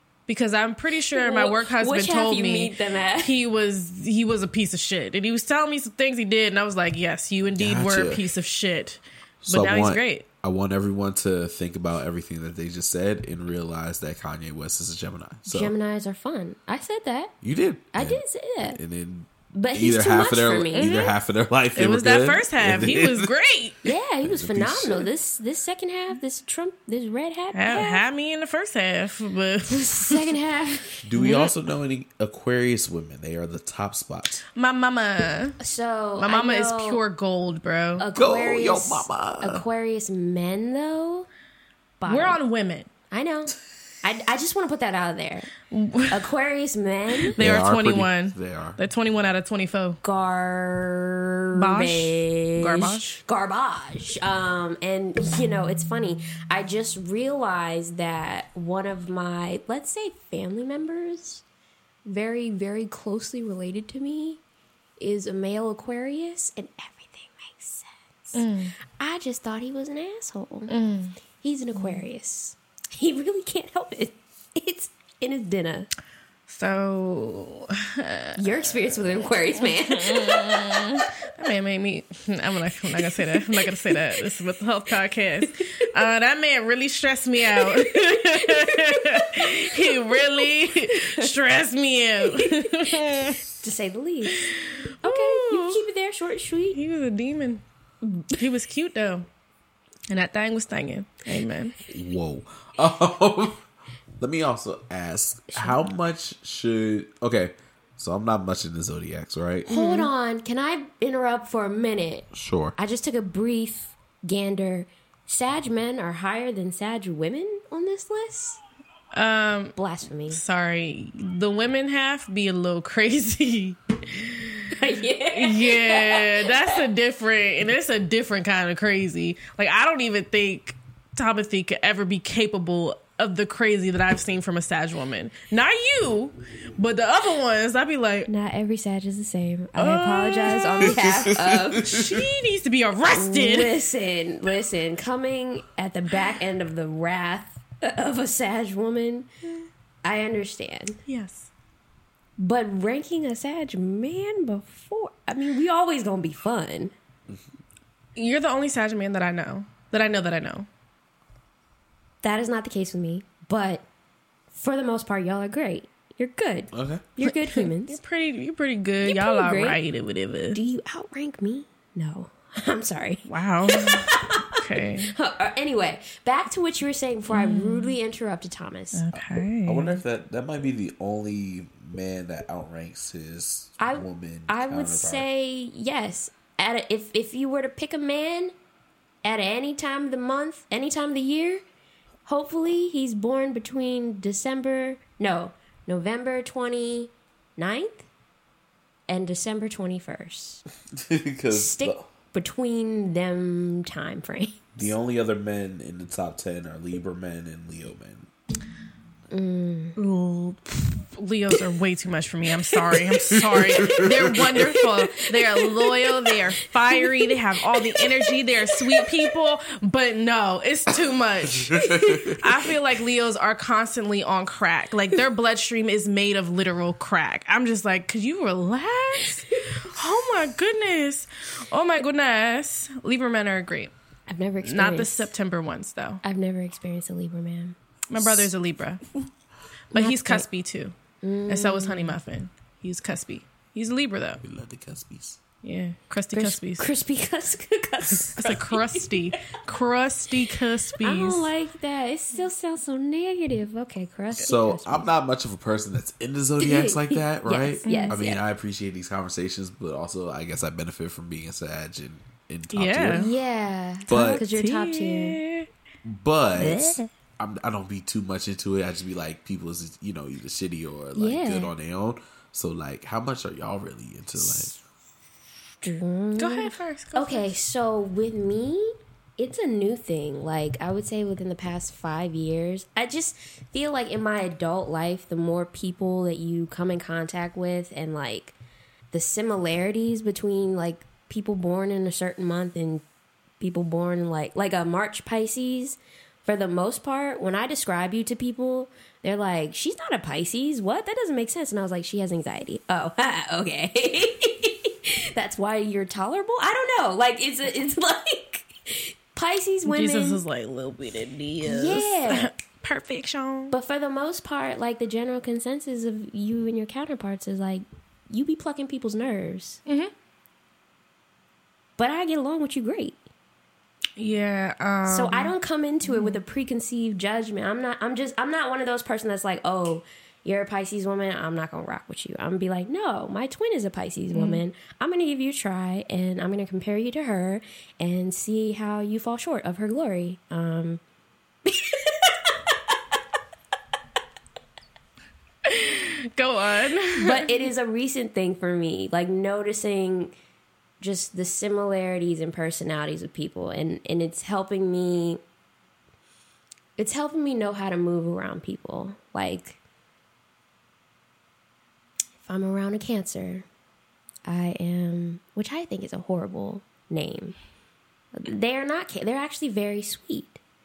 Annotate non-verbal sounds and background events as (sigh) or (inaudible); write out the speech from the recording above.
Because I'm pretty sure my Wh- work husband which half told you me meet them at? he was he was a piece of shit. And he was telling me some things he did and I was like, Yes, you indeed were Gotcha. a piece of shit. But So I now he's want- great. I want everyone to think about everything that they just said and realize that Kanye West is a Gemini. So Geminis are fun. I said that. you did. I And- did say that. And then But he's either too half much of their for me. Mm-hmm. either Mm-hmm. half of their life they It were was that good, first half. and He then- was great. Yeah, he was a piece of phenomenal. shit. This this second half, this Trump, this red hat, Had, half, had me in the first half, but (laughs) (laughs) second half. (laughs) Do we also know any Aquarius women? They are the top spots. my mama, So my I mama is know pure gold, bro. Go, Aquarius, yo, mama. Aquarius men though. bottom. We're on women. I know. I, I just want to put that (laughs) out there. Aquarius men They, are, pretty- 21. they are. They're 21 out of 24. garbage, Garbage? garbage. Um, and you know, it's funny. I just realized that one of my, let's say, family members, very, very closely related to me, is a male Aquarius, and everything makes sense. I just thought he was an asshole. He's an Aquarius. He really can't help it. It's in his dinner. So Your experience with an Aquarius man. (laughs) that man made me. I'm not, I'm not gonna say that. I'm not gonna say that. This is with the health podcast. Uh, that man really stressed me out. (laughs) he really stressed me out. to say the least. Okay, you keep it there, short and sweet. He was a demon. He was cute though, and that thing was stinging. Amen. Whoa. (laughs) Um, let me also ask, how much should okay? So I'm not much into zodiacs, right? Hold on, can I interrupt for a minute? Sure. I just took a brief gander. Sag men are higher than Sag women on this list? Um, Blasphemy. Sorry, the women half be a little (laughs) crazy. (laughs) yeah. Yeah, that's a different, and it's a different kind of crazy. Like I don't even think Timothy could ever be capable of the crazy that I've seen from a Sag woman. Not you, but the other ones. I'd be like, Not every Sag is the same. I apologize on behalf (laughs) of. she needs to be arrested. Listen, listen. Coming at the back end of the wrath of a Sag woman, I understand. Yes. But ranking a Sag man before, I mean, we always gonna be fun. You're the only Sag man that I know. That I know that I know. That is not the case with me. But for the most part, y'all are great. You're good. Okay. You're (laughs) good humans. Pretty, you're pretty good. You're Y'all pretty are great. right or whatever. Do you outrank me? No. (laughs) I'm sorry. (laughs) Wow. okay. Uh, anyway, back to what you were saying before I rudely interrupted Thomas. I Okay. wonder if that that might be the only man that outranks his I woman. I would counterpart. (laughs) say yes. At a, if if you were to pick a man at any time of the month, any time of the year, hopefully he's born between December no November 29th and December twenty first. because Stick between them time frame. The only other men in the top ten are Libra men and Leo men. Ooh, pff, Leos are way too much for me. I'm sorry. I'm sorry. They're wonderful. They are loyal. They are fiery. They have all the energy. They are sweet people. But no, it's too much. I feel like Leos are constantly on crack. Like their bloodstream is made of literal crack. I'm just like, could you relax? Oh my goodness. Oh my goodness. Libra men are great. (laughs) I've never experienced. Not the September ones though. I've never experienced a Libra man. My brother's a (laughs) Libra, but he's cuspy too, and so is Honey Muffin. He's cuspy. He's a Libra though. We love the Cuspies. Yeah, crusty Cris- cuspies. Crispy cus- (laughs) cus- it's a (laughs) crusty, crusty I cuspies. don't like that. It still sounds so negative. Okay, crusty. So cuspy. I'm not much of a person that's into (laughs) zodiacs like that, right? Yes, yes, I mean, yes. I appreciate these conversations, but also I guess I benefit from being a Sag and in top Yeah. tier. yeah, But- because you're top tier. But I'm, I don't be too much into it. I just be like, people is you know either shitty or like Yeah. good on their own. So like, how much are y'all really into like? Go ahead first. Go Okay, so with me, it's a new thing. Like I would say within the past five years, I just feel like in my adult life, the more people that you come in contact with, and like the similarities between like people born in a certain month and people born like like a March Pisces. For the most part, when I describe you to people, they're like, "She's not a Pisces. What? That doesn't make sense." And I was like, "She has anxiety." Oh, (laughs) okay. That's why you're tolerable. I don't know. Like it's a, it's (laughs) like Pisces women. Jesus is like little bit of Leos. Yeah. (laughs) Perfection. But for the most part, like the general consensus of you and your counterparts is like you be plucking people's nerves. Mm-hmm. But I get along with you great. Yeah. Um, So I don't come into it with a preconceived judgment. I'm not. I'm just. I'm not one of those person that's like, oh, you're a Pisces woman. I'm not gonna rock with you. I'm gonna be like, no, my twin is a Pisces woman. I'm gonna give you a try, and I'm gonna compare you to her and see how you fall short of her glory. Um, go on. but it is a recent thing for me, like noticing just the similarities and personalities of people, and and it's helping me. It's helping me know how to move around people. Like, if I'm around a Cancer, I am, which I think is a horrible name. They are not. ca- They're actually very sweet.